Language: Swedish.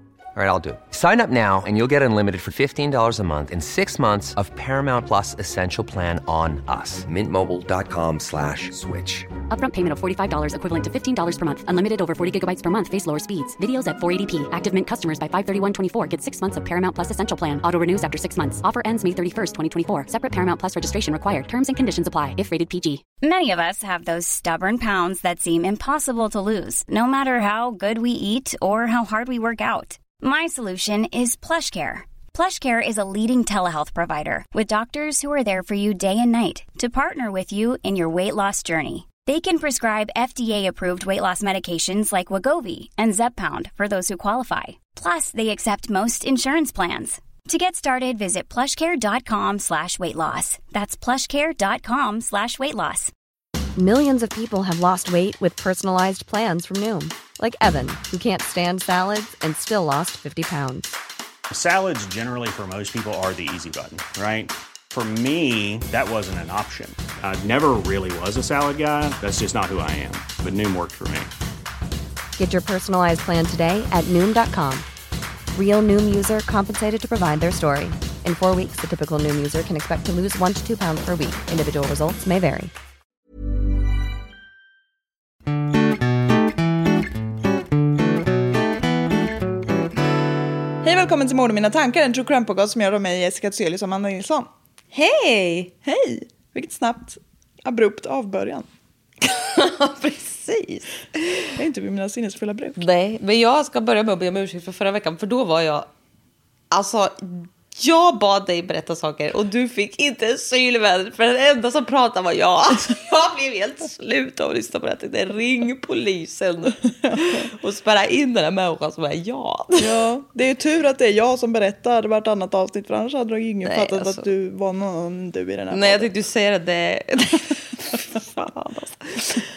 All right, I'll do. it. Sign up now and you'll get unlimited for $15 a month in six months of Paramount Plus Essential Plan on us. Mintmobile.com slash switch. Upfront payment of $45 equivalent to $15 per month. Unlimited over 40 gigabytes per month. Face lower speeds. Videos at 480p. Active Mint customers by 531.24 get six months of Paramount Plus Essential Plan. Auto renews after six months. Offer ends May 31st, 2024. Separate Paramount Plus registration required. Terms and conditions apply if rated PG. Many of us have those stubborn pounds that seem impossible to lose, no matter how good we eat or how hard we work out. My solution is PlushCare. PlushCare is a leading telehealth provider with doctors who are there for you day and night to partner with you in your weight loss journey. They can prescribe FDA-approved weight loss medications like Wagovi and Zepbound for those who qualify. Plus, they accept most insurance plans. To get started, visit plushcare.com slash weight loss. That's plushcare.com slash weight loss. Millions of people have lost weight with personalized plans from Noom, like Evan, who can't stand salads and still lost 50 pounds. Salads, generally, for most people, are the easy button, right? For me, that wasn't an option. I never really was a salad guy. That's just not who I am. But Noom worked for me. Get your personalized plan today at Noom.com. Real Noom user compensated to provide their story. In four weeks, the typical Noom user can expect to lose one to two pounds per week. Individual results may vary. Hej välkommen till Mord och mina tankar, en true crime-podcast som jag rör mig Jessica Thyselius och Amanda Nilsson. Hej! Hej! Vilket snabbt, abrupt avbörjan. Precis. Jag är inte vid mina sinnesfulla bruk. Nej, men jag ska börja med att be om ursäkt för förra veckan, för då var jag... Alltså, jag bad dig berätta saker och du fick inte en syl i vädret, för den enda som pratade var jag. Alltså, jag blev helt slut av att lyssna på det här. Tänkte, Ring polisen och spärra in den här människan som är jag. Ja, det är ju tur att det är jag som berättar vartannat avsnitt för annars hade ju ingen Nej, fattat alltså. att du var någon du i den här Nej, podden. jag tänkte du säga det. Fan, alltså. Nej,